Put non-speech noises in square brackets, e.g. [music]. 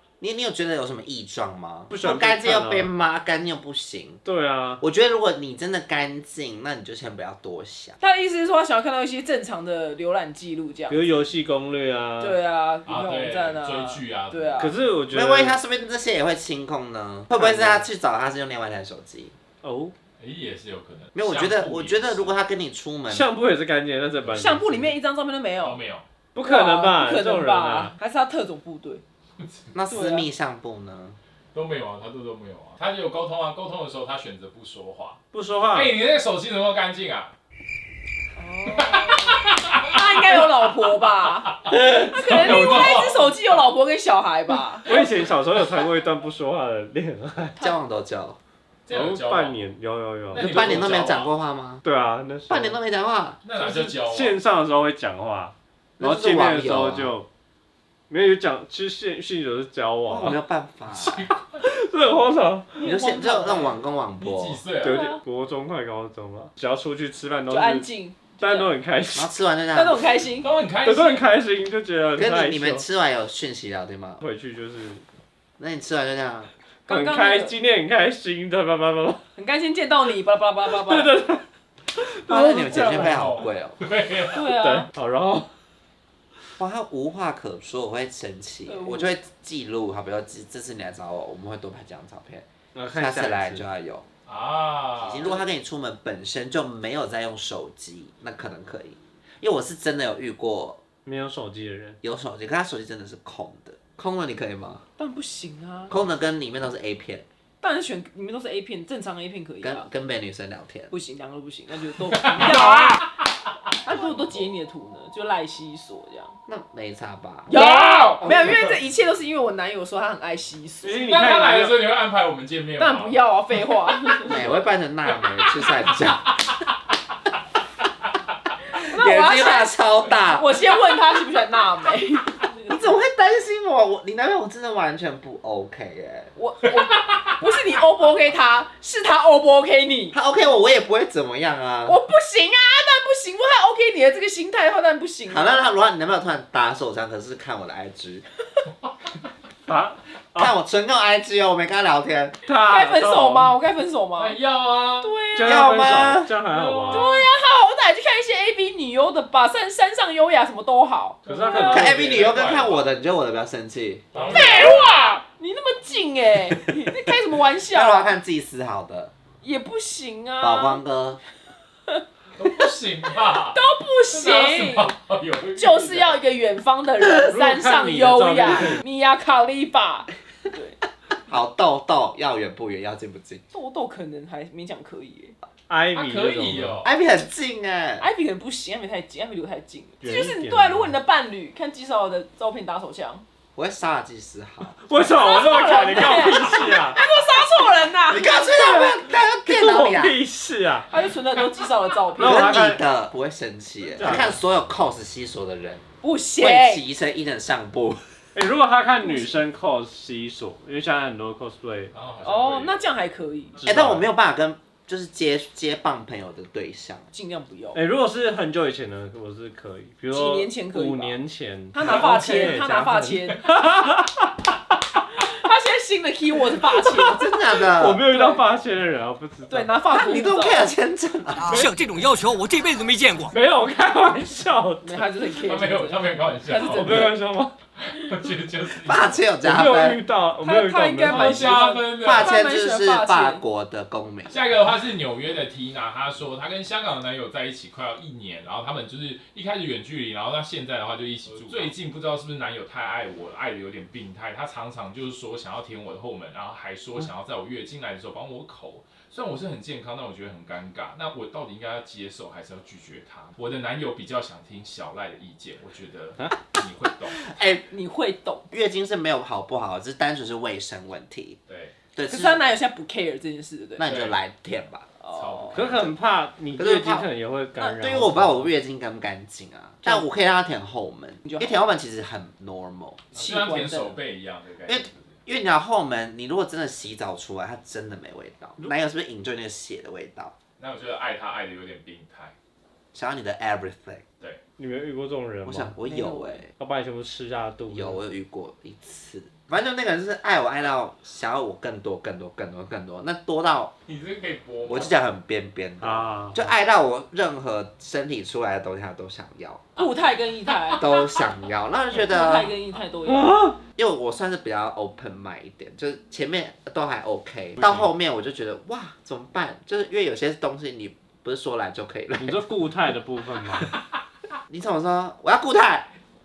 你你有觉得有什么异状吗？不喜欢被干净看又啊被骂，干净又不行。对啊，我觉得如果你真的干净，那你就先不要多想。他的意思是说，他想要看到一些正常的浏览记录，这样比。如游戏攻略啊。。对啊，股啊，票网对，站啊，追剧啊，对啊可是我觉那得，万一他说不定这些也会清空呢？会不会是他去找他是用另外一台手机？哦，诶，也是有可能。没有，我觉相得簿我也觉得是如果他跟你出门，相簿也是干净的，但是把相簿里面一张照片都哦没都有，啊没有，不可能吧？不可这种能人啊，吧？还是他特种部队？那私密相簿呢？都没有啊，他都都没有啊，他就有沟通啊，沟通的时候他选择不说话。不说啊话。哎、你那个手机能不能干净啊？哦他应该有老婆吧？ [laughs] 他可能另外一只手机有老婆跟小孩吧？我以前小时候有谈过一段不说话的恋爱，交往多久？这哦样有然交后往半，年，有有有那，你半年都没有讲过话吗？对啊，那时候半年都没讲话，那哪叫交往？线上的时候会讲话，然那后就是见面的网时友候啊。就没有讲，其实现酗酒是交哇往我没啊，有办法， [laughs] 这很荒唐。你就现就让网跟网你播几，岁有啊？点国中快高中了，只要出去吃饭都就是安静，大家都很开然心，后吃完就这但是很样。开心。都很开都心是。很开心，就觉得很跟害你你们羞。吃完有讯息聊天吗？回去就是那你吃完就这样，很刚刚开，那个今天很开心的，叭叭叭叭。很开心见到 [laughs] 你，巴拉巴拉巴拉巴拉。对对哇，那你们解决费好贵哦。对啊，对，好，然后哇，他无话可说，我会生气对，我就会记录，好比说这这次你来找我，我们会多拍几张照片，然后下呃看次来一就次，要有。啊如果他跟你出门本身就没有在用手机，那可能可以，因为我是真的有遇过没有手机的人，有手机，可他手机真的是空的，空了你可以吗？当然不行啊，空的跟里面都是 A 片，当然选你们都是 A 片，正常 A 片可以跟啊。跟美女生聊天，不行，两个都不行，那 [laughs] 就都不要啊。那如果都截你的图呢？就赖西索这样。那没差吧？有没有，因为这一切都是因为我男友说他很爱西 [laughs] 索其，实你那看他来的你时候，你会安排我们见面吗？当然不。要啊，废话。 [laughs] 美我会扮成娜美去参加，那我眼要睛先，大超大。我先问他喜不喜欢娜美。你怎么会担心我？我你男朋友真的完全不 OK 哎、我我不是你 O 不 OK 他，是他 O 不 OK 你。他 OK 我，我也不会怎么样啊。我不行啊，当然不行。我还 OK 你的这个心态的话，当然不行、好，啊。那他如果你男朋友突然打手枪，可是看我的 IG，啊，看我纯用 IG 哦，我没跟他聊天。该该分手吗？？我该分手吗？哎对要啊！呀、这样分要吗手，这样还好吗？对啊，他好歹去看一些 A B 女优的吧，山山上优雅什么都好。可是他对啊很看 A B 女优跟看我的，你觉得我的比较生气？废啊话，啊你那么近 [laughs] 哎、你在开什么玩那我要笑？看自己私好的，也不行啊，宝光哥，都不行吧？都不不行，，就是啊要一个远方的人， [laughs] 如果看山你的上优雅照片，米娅卡利巴。对，好豆豆，要远不远，要近不近豆豆可能还勉强可以、艾他米可以哦。 ？I B 很近哎、欸，艾比可能不行，艾比太近，艾比离我太近了。这远一就点是你对啊，如果你的伴侣看纪少的照片打手枪，我会杀了自己私好。为什么我这么看你干我屁事 [laughs] 啊？他杀错人呐、你啊刚吹到我他的电干脑我里啊？屁事啊！他就存了很多纪少的照片那我，可还是看你的不会生气耶，真的你看所有 cos 西索的人，不行，会骑身一人上步，哎，如果他看女生 cos 西索，因为现在很多 cosplay，呃哦，那这样还可以，哎、但我没有办法跟就是接接棒朋友的对象，尽量不要。哎，如果是很久以前的，我是可以，比如说几年前可以吧五年前，他拿发 OK，签，他拿加分发，签。 [laughs] 他现在新的 keyword 是发签，真的假的？啊我没有遇到发签的人啊，我不知道。对，拿发箍。你都你知 care 道签证啊？像这种要求，我这辈子都没见过。没有，我开玩笑没，的，他就是很他 care。没有，他没有开玩笑，他是我真没的有开玩笑吗？其实 [laughs] 就是 [laughs] 发签有加我没有遇分，到，我没有遇到，他他应该我没有蛮遇到加分啊的。发发签签就是法国的公民。下一个的话是纽约的 Tina，她说她跟香港的男友在一起快要一年，然后他们就是一开始远距离，然后到现在的话就一起住。最近不知道是不是男友太爱我了，爱的有点病态，他常常就是说想要舔我的后门，然后还说想要在我月经来的时候帮我口。虽然我是很健康，但我觉得很尴尬。那我到底应该要接受还是要拒绝他？我的男友比较想听小赖的意见，我觉得你会懂。哎、你会懂，月经是没有好不好，只是单纯是卫生问题。对，对，可是是她男友现在不 care 这件事，对不对？那你就来舔吧。超哦可是很怕你可是月怕经可能也会感染。对于我不知道我月经干不干净啊，但我可以让他舔后门，你就因好为舔后门其实很 normal。就像舔手背一样的感觉。对哎不对因为你知道后门，你如果真的洗澡出来，它真的没味道。男友是不是 enjoy 那个血的味道？那我觉得爱他爱的有点病态。想要你的 everything。你没有遇过这种人我想吗？我有哎、要把你全部吃下肚。有，我有遇过一次，反正就那个人就是爱我爱到想要我更多更多更多更多，那多到你这个可以播吗？我就讲很边边的，啊，就爱到我任何身体出来的东西他都想要，固态跟液 [laughs] 态，都想要，那我 [laughs] 就觉固态得，跟液态都有。啊，因为我算是比较 open mind 一点，就是前面都还 OK，到后面我就觉得哇怎么办？就是因为有些东西你不是说来就可以来，你说固态的部分吗？ [laughs] 你怎么说我要固态？